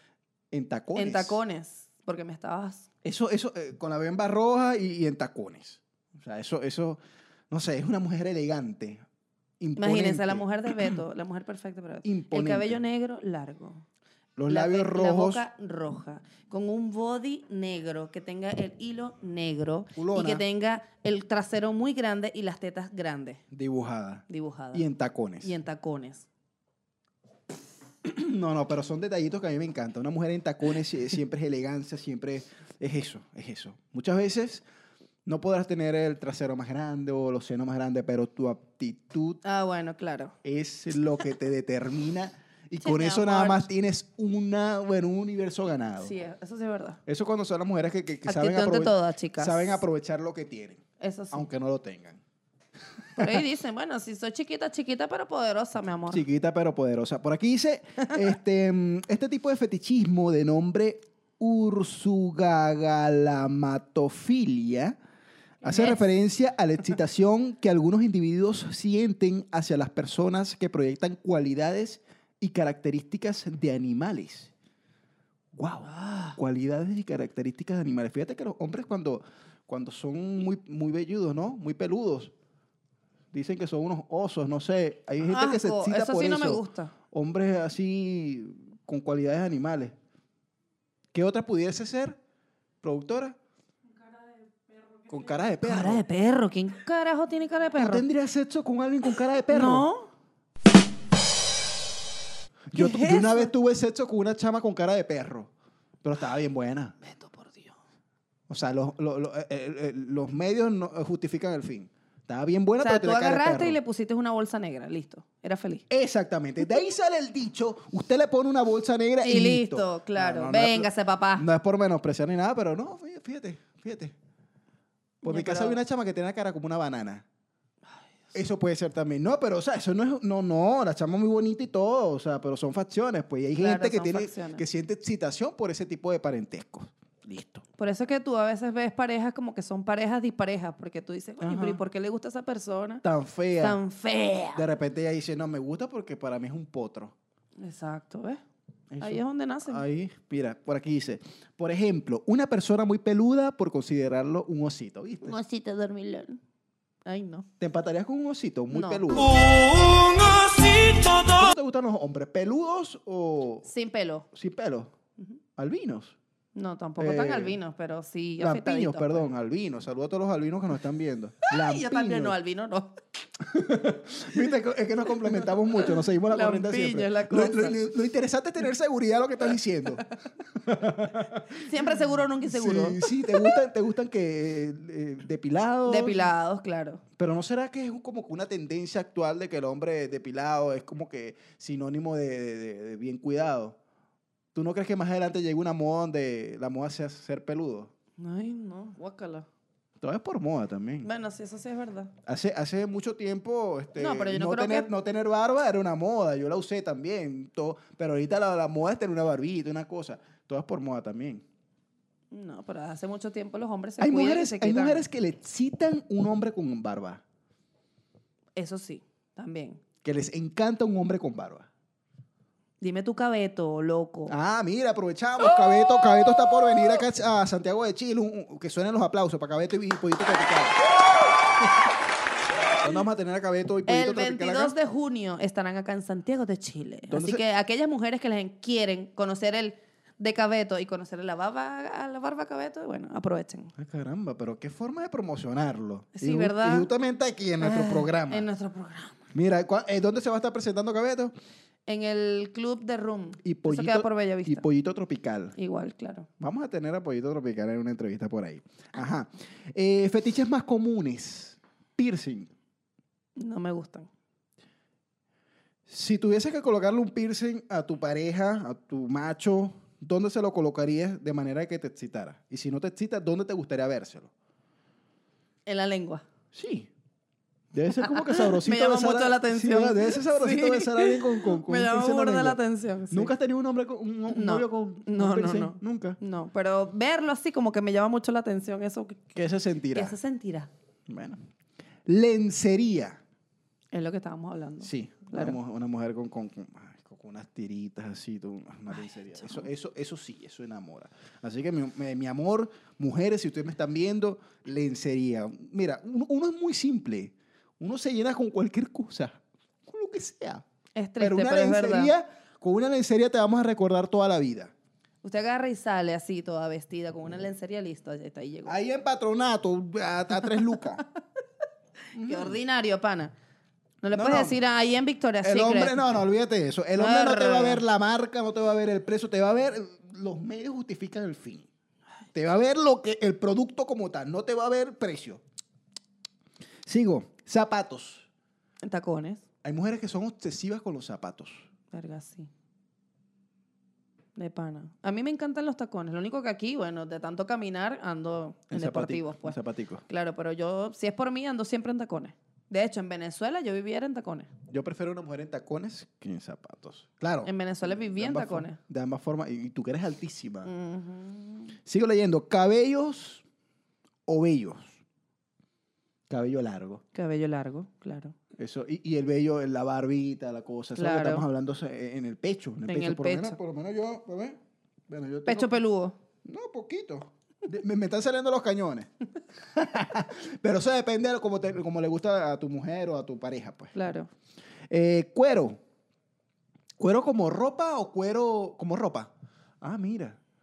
en tacones. En tacones, porque me estabas. Eso, eso, eh, con la bemba roja y, y en tacones. O sea, eso, eso, no sé, es una mujer elegante. Imponente, Imagínense, la mujer de Beto, la mujer perfecta para Beto. El Imponente. cabello negro largo. Los la labios fe- La rojos. boca roja. Con un body negro que tenga el hilo negro y Culona. que tenga el trasero muy grande y las tetas grandes Dibujada. dibujadas. Y en tacones. Y en tacones. No, no, pero son detallitos que a mí me encanta. Una mujer en tacones sie- siempre es elegancia, siempre es- es eso, es eso. Muchas veces no podrás tener el trasero más grande o los senos más grandes, pero tu aptitud Ah, bueno, claro. es lo que te determina y Sí, con mi eso nada amor. más tienes una, bueno, un universo ganado. Sí, eso sí es verdad. Eso cuando son las mujeres que, que- que saben, Actitud ante aprove- todo, chicas. saben aprovechar lo que tienen, Eso sí. aunque no lo tengan. Por ahí dicen, bueno, si soy chiquita, chiquita, pero poderosa, mi amor. Chiquita pero poderosa. Por aquí dice, este, mm, este tipo de fetichismo de nombre ursugagalamatofilia hace ¿Qué es? referencia a la excitación que algunos individuos sienten hacia las personas que proyectan cualidades y características de animales. ¡Wow! Ah. Cualidades y características de animales. Fíjate que los hombres cuando, cuando son muy, muy velludos, ¿no? Muy peludos, dicen que son unos osos, no sé. Hay gente que se Asco, excita eso por sí eso. no me gusta. Hombres así con cualidades animales. ¿Qué otra pudiese ser, productora? Con cara de perro. Cara de perro. ¿Quién carajo tiene cara de ¿Tú perro? tendrías sexo con alguien con cara de perro? No. Yo, ¿Qué tu- es yo una eso? vez tuve sexo con una chama con cara de perro, pero estaba bien buena. Beto, por Dios. O sea, los, los- los- eh, eh, eh, los medios no eh, justifican el fin. Estaba bien o buena, sea, pero tú tenía cara de agarraste perro. y le pusiste una bolsa negra. Listo. Era feliz. Exactamente. De ahí sale el dicho, usted le pone una bolsa negra y, Y listo, claro. ah. No, no, no es- Véngase, papá. No es por menospreciar ni nada, pero no, fí- fíjate, fíjate. Por Ya, mi casa pero- había una chama que tenía cara como una banana. Eso puede ser también. No, pero, o sea, eso no es. No, no, la chama es muy bonita y todo, o sea, pero son facciones, pues. Y hay Claro, gente que, son tiene, facciones. que siente excitación por ese tipo de parentescos. Listo. Por eso es que tú a veces ves parejas como que son parejas disparejas. Porque tú dices, coño, pero ¿y Ajá. por qué le gusta a esa persona Tan fea. tan fea? De repente ella dice, no, me gusta porque para mí es un potro. Exacto, ¿ves? Eso. Ahí es donde nacen. Ahí, mira, por aquí dice, por ejemplo, una persona muy peluda por considerarlo un osito, ¿viste? Un osito dormilón. Ay, no. ¿Te empatarías con un osito muy No. peludo? Un osito ¿Cómo te gustan los hombres? ¿Peludos o Sin pelo. sin pelo? Ujú. Albinos. No, tampoco tan Eh, albinos, pero sí. afeitadito, Lampiños, pues. perdón, albinos. Saludos a todos los albinos que nos están viendo. Ay, yo también no, Lampiños. albino no. Viste, que- es que nos complementamos mucho, nos seguimos la corriente Lampiño siempre. es la Lo- Lo, cosa. lo- lo interesante es tener seguridad de lo que estás diciendo. Siempre seguro, nunca inseguro. Sí, sí, te gustan, te gustan que eh, depilados. Depilados, claro. Pero ¿no será que es un- como que una tendencia actual de que el hombre depilado es como que sinónimo de, de- de- de bien cuidado? ¿Tú no crees que más adelante llegue una moda donde la moda sea ser peludo? Ay, no, guácala. Todo es por moda también. Bueno, sí, eso sí es verdad. Hace, hace mucho tiempo este, No, pero yo no creo tener, que- no tener barba era una moda. Yo la usé también. todo- pero ahorita la, la moda es tener una barbita, una cosa. Todo es por moda también. No, pero hace mucho tiempo los hombres se Hay cuidan y mujeres, se hay quitan. mujeres que le excitan un hombre con barba. Eso sí, también. Que les encanta un hombre con barba. Dime tu cabeto, loco. Ah, mira, aprovechamos. ¡Oh! Cabeto, Cabeto está por venir acá a Santiago de Chile. Un- un- que suenen los aplausos para Cabeto y Pollito Tropical. ¿Dónde vamos a tener a Cabeto y Pollito El Tropical 22 acá? de junio estarán acá en Santiago de Chile. ¿Dónde Así se- que aquellas mujeres que les quieren conocer el de cabeto y conocer la barba, la barba cabeto, bueno, aprovechen. Ah, caramba, pero qué forma de promocionarlo. Sí, ju- ¿verdad? Y justamente aquí en nuestro Ah, programa. En nuestro programa. Mira, ¿cuá- eh, ¿dónde se va a estar presentando Cabeto? En el club de Room. Y Pollito, Eso queda por Bellavista. Y Pollito Tropical. Igual, claro. Vamos a tener a Pollito Tropical en una entrevista por ahí. Ajá. Eh, fetiches más comunes. Piercing. No me gustan. Si tuvieses que colocarle un piercing a tu pareja, a tu macho, ¿dónde se lo colocarías de manera que te excitara? Y si no te excita, ¿dónde te gustaría vérselo? En la lengua. Sí. Debe ser como que sabrosito Me llamó besar a- mucho la Sí, atención. ¿verdad? debe ser sabrosito Sí. besar a alguien con, con, con Me un llama piercing en la burda la lengua. atención. sí. ¿Nunca has tenido un hombre con un, un No. novio con con No, no, piercing? no. Nunca. No, pero verlo así como que me llama mucho la atención eso. que- ¿Qué se sentirá? ¿Qué se sentirá? Bueno. Lencería. Es lo que estábamos hablando. Sí, claro. una, mu- una mujer con, con, con- ay, con- con unas tiritas así, tú, una lencería. Eso, chamo. eso, eso sí, eso enamora. Así que mi, mi- mi amor, mujeres, si ustedes me están viendo, lencería. Mira, uno, uno es muy simple. Uno se llena con cualquier cosa, con lo que sea. Es triste, pero pero, una es verdad. lencería, con una lencería te vamos a recordar toda la vida. Usted agarra y sale así, toda vestida, con Mm. una lencería, listo, ahí está, ahí llegó. Ahí en patronato, a, a tres lucas. Qué ordinario, pana. No le mm. No, puedes no. decir "Ah, ahí en Victoria's El Secret. hombre, no, no, olvídate de eso. El hombre no te va a Arre. ver la marca, no te va a ver el precio, te va a ver. Los medios justifican el fin. Te va a ver lo que, el producto como tal, no te va a ver precio. Sigo. Zapatos. En tacones. Hay mujeres que son obsesivas con los zapatos. Verga, sí. De pana. A mí me encantan los tacones. Lo único que aquí, bueno, de tanto caminar, ando en, deportivos, pues. Zapaticos. Claro, pero yo, si es por mí, ando siempre en tacones. De hecho, en Venezuela yo vivía era en tacones. Yo prefiero una mujer en tacones que en zapatos. Claro. En Venezuela viví de en ambas for- tacones. Mm. De ambas formas. Y, y tú que eres altísima. Ujú. Sigo leyendo. Cabellos o vellos. Cabello largo. Cabello largo, claro. Eso, y, y el vello, la barbita, la cosa, eso es lo que Claro. estamos hablando se- en el pecho. En el En pecho, el por, Lo menos, pecho. por lo menos yo, a ver, bueno, yo Pecho tengo- peludo. No, poquito. De- me, me están saliendo los cañones. Pero eso depende de cómo, te- cómo le gusta a tu mujer o a tu pareja, pues. Claro. Eh, cuero. ¿Cuero como ropa o cuero como ropa? Ah, mira.